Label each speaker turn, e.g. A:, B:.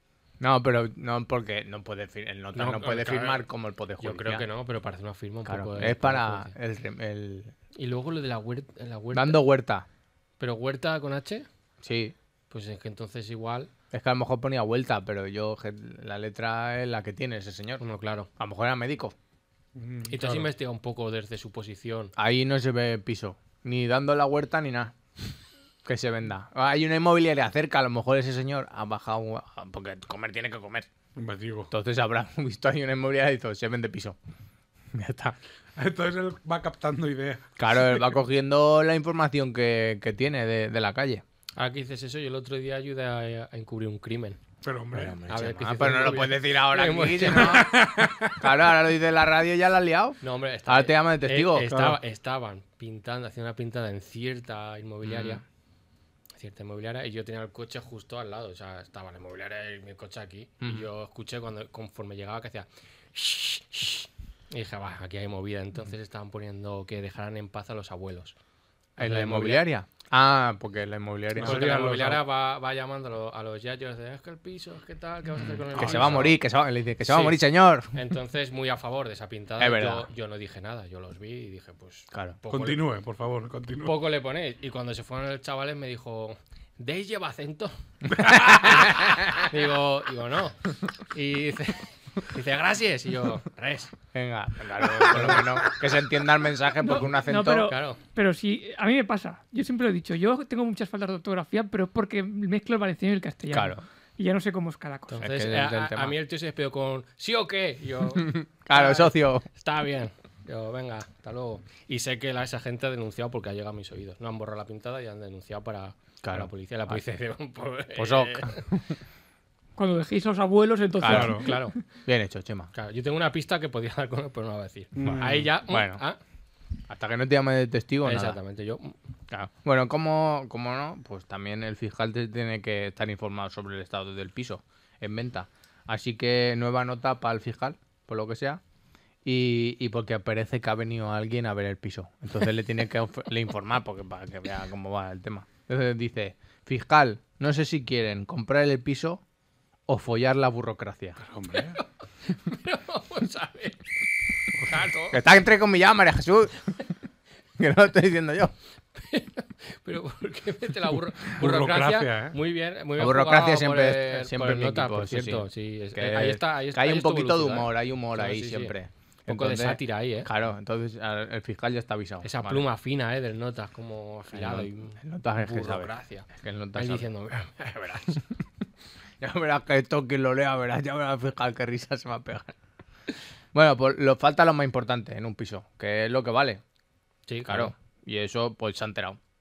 A: No, pero no porque no puede fir- el nota
B: No,
A: no, puede
B: claro.
A: firmar como el poder
B: Yo
A: judicial.
B: creo que no, pero parece una firma un
A: Claro,
B: poco. de-
A: es para
B: Poder Judicial.
A: el, rem- el-
B: Y luego lo de la huerta. La huerta
A: dando huerta.
B: Pero huerta con H,
A: Sí,
B: pues es que entonces igual.
A: es que a lo mejor ponía vuelta, pero yo je- la letra es la que tiene ese señor.
B: Bueno, claro.
A: A lo mejor era médico.
C: Mm,
B: Y tú has
C: claro.
B: investigado un poco desde su posición.
A: Ahí no se ve piso, ni dando la huerta ni nada. Que se venda. Hay una inmobiliaria cerca, a lo mejor ese señor ha bajado porque comer tiene que comer.
C: Investigo.
A: Entonces habrá visto ahí una inmobiliaria y dicho, se vende piso. Ya está.
C: Entonces él va captando ideas.
A: Claro, él va cogiendo la información que, que tiene de, de la calle.
B: Ahora que dices eso, yo el otro día ayudé a, a encubrir un crimen.
C: Pero hombre,
B: A ver, que
A: Ah,
B: si
A: pero
B: fue
A: no lo
B: muy
A: puedes
B: bien.
A: decir ahora
B: Lo hemos
A: aquí, si
B: hecho.
A: no. Claro, ahora lo dices en la radio y ya la has liado.
B: No, hombre, Eh,
A: Ahora te llaman de testigo.
B: estaba- Estaban pintando, haciendo una pintada en cierta inmobiliaria.
A: Mm.
B: Cierta inmobiliaria, y yo tenía el coche justo al lado. O sea, estaba la inmobiliaria y mi coche aquí. Y
A: Mm.
B: yo escuché cuando conforme llegaba que hacía. "Shh, shh". Y dije, va, aquí hay movida.
A: Mm.
B: Entonces estaban poniendo que dejaran en paz a los abuelos.
A: ¿En la inmobiliaria? Ah, porque en la inmobiliaria.
B: Porque la inmobiliaria va, va llamando a los, a los yayos de es que el piso, es que tal, ¿qué vas a hacer con el
A: Que
B: piso?".
A: se va a morir, que se va, le dice, que se va a
B: Sí.
A: morir, señor.
B: Entonces, muy a favor de esa pintada.
A: Es
B: yo-
A: verdad.
B: Yo, no dije nada, yo los vi y dije, pues.
A: Claro.
B: poco le-
C: continúe, por favor, continúe.
B: Poco le ponéis. Y cuando se fueron los chavales me dijo, ¿Deis lleva acento? digo, digo, no. Y dice, dice, gracias. Y yo, res.
A: Venga, venga, lo- por lo menos que se entienda el mensaje porque
D: No,
A: un
D: no,
A: acento.
D: pero-
B: Claro.
D: Pero sí, a mí me pasa. Yo siempre lo he dicho. Yo tengo muchas faltas de ortografía, pero es porque mezclo el valenciano y el castellano.
A: Claro.
D: Y ya no sé cómo es cada cosa.
B: Entonces,
A: que
B: a,
A: es el
B: a-
A: tema.
B: a mí el tío se despidió con, ¿sí o qué? Y yo,
A: Claro, socio.
B: está bien. Yo, venga, hasta luego. Y sé que la, esa gente ha denunciado porque ha llegado a mis oídos. No han borrado la pintada y han denunciado para, para
A: Claro. Ah.
B: la policía. La policía dice, pues,
A: Pues ok.
D: Cuando dejéis a los abuelos, entonces.
C: Claro.
B: Claro.
A: Bien hecho, Chema.
B: Claro, yo tengo una pista que podía dar con él, pero no la voy a decir. Ahí ya. mm,
A: Bueno.
B: ah,
A: Hasta que no te llame de testigo, nada.
B: exactamente. Yo. mm,
A: Claro. Bueno, como, como no, pues también el fiscal te- tiene que estar informado sobre el estado del piso en venta. Así que nueva nota para el fiscal, por lo que sea. Y, y porque parece que ha venido alguien a ver el piso. Entonces le tiene que of- le informar porque para que vea cómo va el tema. Entonces dice, fiscal, no sé si quieren comprar el piso o follar la burocracia.
C: Hombre,
B: Vamos Pues, a ver. Claro.
A: Que está entre comillas, María Jesús. que no lo estoy diciendo yo.
B: Pero ¿por qué mete la burro- burocracia?
C: Burocracia, ¿eh?
B: Muy bien. Muy
A: La
B: bien
A: burocracia
B: jugado
A: siempre
B: por
A: es-
B: el-
A: siempre
B: por el
A: en mi
B: nota,
A: equipo,
B: por
A: sí, sí.
B: cierto. Sí, es- eh,
A: Que-
B: ahí está. Ahí
A: que
B: está
A: hay
B: ahí
A: un
B: estuvo
A: poquito de
B: lucidar.
A: humor, hay humor
B: Claro,
A: ahí
B: sí, sí.
A: siempre.
B: Un poco de sátira ahí, ¿eh?
A: Claro, entonces al- el fiscal ya está avisado.
B: Esa
A: Vale.
B: pluma fina, ¿eh? Del nota, como afilado.
A: El
B: y
A: not- el nota es que sabe.
B: burocracia.
A: Es que el nota
B: Ahí
A: sabe.
B: diciendo, verás.
A: Ya verás que esto quien lo lea, verás, ya verás fiscal qué risa se va a pegar. Bueno, pues lo, falta lo más importante en un piso, que es lo que vale.
B: Sí,
A: Claro. Y eso, pues se ha enterado.